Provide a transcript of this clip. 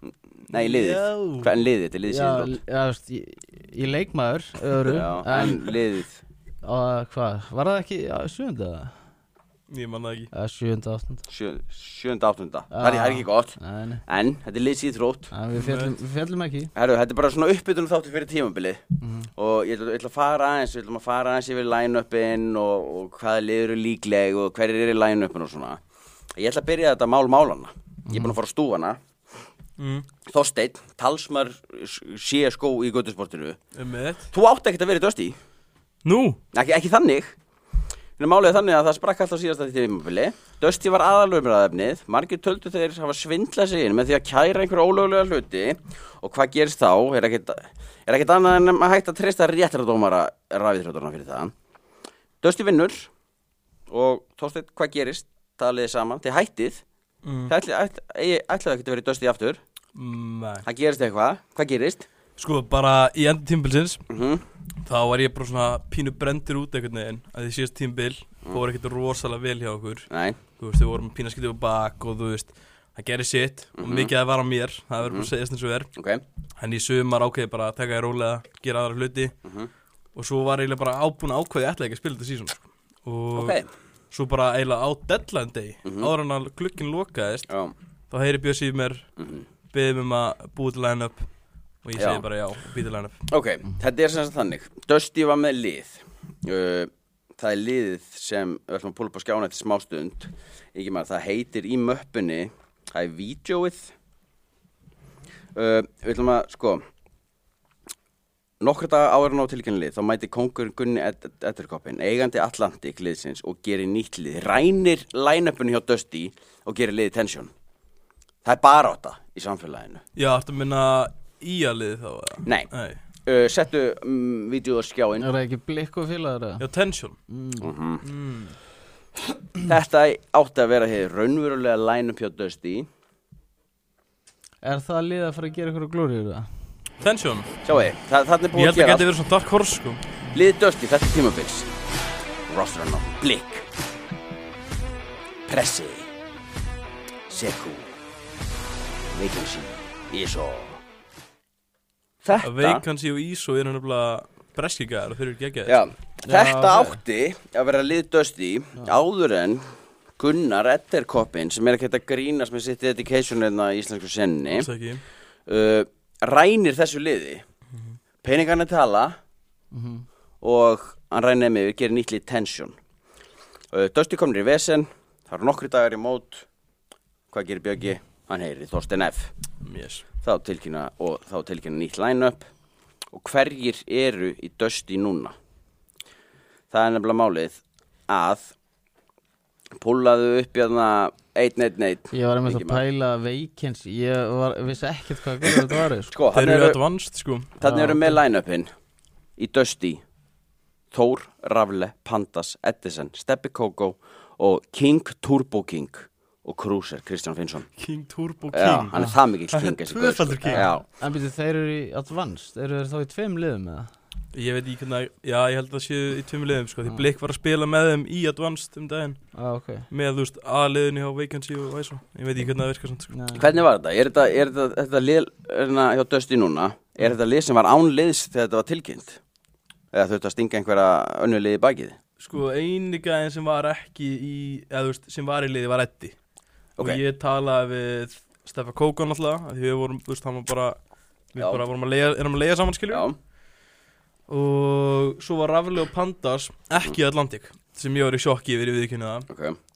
Nei, í liðið. Já. Hvað en liðið? Þetta er liðið Já, síðan. l- já, þú veist, ég, ég leik maður öðru, Já, en en, liðið. uh, hvað, var það ekki já, sjönda eða? Ég manna ekki Eða sjönda, áttunda? sjö- Sjönda, áttunda. Það er- það er ekki gott. Nei, nei, En þetta er liðið síðþrótt. en við fjallum, við fjallum ekki Herru, þetta er bara svona uppbytunum þáttu fyrir tímabilið og ég ætla, ég ætla að fara aðeins, við ætlum að fara aðeins yfir line-upin og, og hvaða lið eru líkleg og hverjir eru í line-upin og svona. Ég ætla að byrja þetta mál málana. Ég er búinn að fara á stúfana. mm. Þorsteinn, talsmar CSGO í göttusportinu. Emmett Þú átti ekkert að vera í dösti. Nú Ekki, ekki þannig. Þannig málið er þannig að það sprakk alltaf síðast að þetta tímabili. Dösti var aðalumræðafnið, margir töldu þeir hafa svindlað sig inn með því að kæra einhverja ólögulega hluti og hvað gerist þá er ekkert, er ekkert annað en að hægt að treysta réttradómara rafiðrjóðarna fyrir það. Dösti vinnur og Þorsteinn, hvað gerist? Talið þið saman, þið hættið. mm. Þið ætli- ætli- ætli- ætlaðu ekkert að vera í dösti aftur. Nei Það gerist eitthvað. Hvað gerist? Sko bara í enda tímbilsins Mm Þá var ég bara svona pínu brendur út einhvern veginn að því síðast tímbil fór ekkert rosalega vel hjá okkur Nei, Þú veist, við vorum pínu skítið á bak og þú veist Það gerir sitt og mikið að vara mér Það verður bara að segja þess að er ok. En í sumar ákveði bara að taka í rólega Gera aðra hluti Og svo var eiginlega bara ábúin að ákveði ætla ekki að spila þetta sísón Og Ok. svo bara eiginlega á deadline day Áður en að klukkin lokaðist Já. Þá heyri Bjössi í mér Beðum um að búið til line-up Og ég Já. segi bara já, býti line-up Ok, þetta er sem sagt þannig Dusty var með lið uh, Það er liðið sem við ætlum að púla upp á skjána eftir smástund ekki maður, það heitir í möppunni það er vídjóið uh, Við ætlum að sko Nokkra daga áður en á tilkynlið þá mæti kongur Gunni Etterkoppin eigandi Atlantik liðsins og gerir nýtt lið rænir line-upinu hjá Dusty og gerir liðið tension Það er bara átta í samfélaginu Já, ertu að minna í að liði þá eða? Nei, Nei uh, settu um, vídjóið á skjáin Er það ekki blikk og félagur eða? Já, tension Þetta átti að vera hér raunverulega line-up hjá Dusty Er það að liða að fara að gera ykkur glóriður eða? Tension Sjáuði, þa þannig er Ég búið að held að gera geti verið svona dark horse sko allt. Liðið Dusty, þetta er tímabils Rostran á Blik Pressi Seku Vacancy Iso Þetta Að Vacancy og ISO eru nefnilega breskigæðar og þeir eru geggjaðir Já, þetta Já, átti að vera lið Dusty áður en Gunnar Etterkoppin sem er ekki hægt að grínast með sitt dedication hérna í íslensku senni Alls ekki uh, rænir þessu liði peningarna tala og hann rænir mig við gerir nýtt lið tension uh, Dusty komnir í vesen það eru nokkri dagar í mót hvað gerir Björgi? Hann heyrir í Þorsten F Yes þá tilkynna, og þá tilkynna nýtt line-up og hverjir eru í Dusty núna það er nefnilega málið að púlaðu upp hérna 1-1-1 Ég var einmitt Mikið að pæla veikins Ég var, vissi ekkert hvað glóriður þetta var sko. sko, Þeir þarna eru advanced sko Þannig Já, eru með line-upin í Dusty, Thor, Rafle, Pandas, Edison, Steppi Kókó og King Turbo King og Cruiser, Kristján Finnsson. King Turbo King Já, hann er það mikill Hann er King. þessi gaur, sko. tvöfaldur king. Já, En býttu, þeir eru í advanced Eru þeir þá í tveim liðum eða? Ég veit ekki hvernig að- Já, ég held að það séu í tveimur liðum Mm. sko Því Blake var að spila með þeim í advanced um daginn Já, ok Með, þú veist, aðliðinni á Vacancy og ISO Ég veit ekki hvernig það virkar svona sko Nei. hvernig var þetta? Er þetta, er þetta, þetta lið erna, hjá Dusty núna, er Mm. þetta lið sem var án liðs þegar þetta var tilkynnt? Eða þurftu að stinga einhverja önnu liði í bakið? Sko, eini gæðin sem var ekki í Eða, þú veist, sem var í liði var Eddi Ok. Og ég talaði við Steffa Kókan alltaf Því við vorum, þú veist, hann var bara Við Já. bara vorum að leiða, erum að leiða saman skilju Já, og svo var Rafli og Pandas ekki í Atlantik sem ég var í sjokki yfir í viðkynna það ok.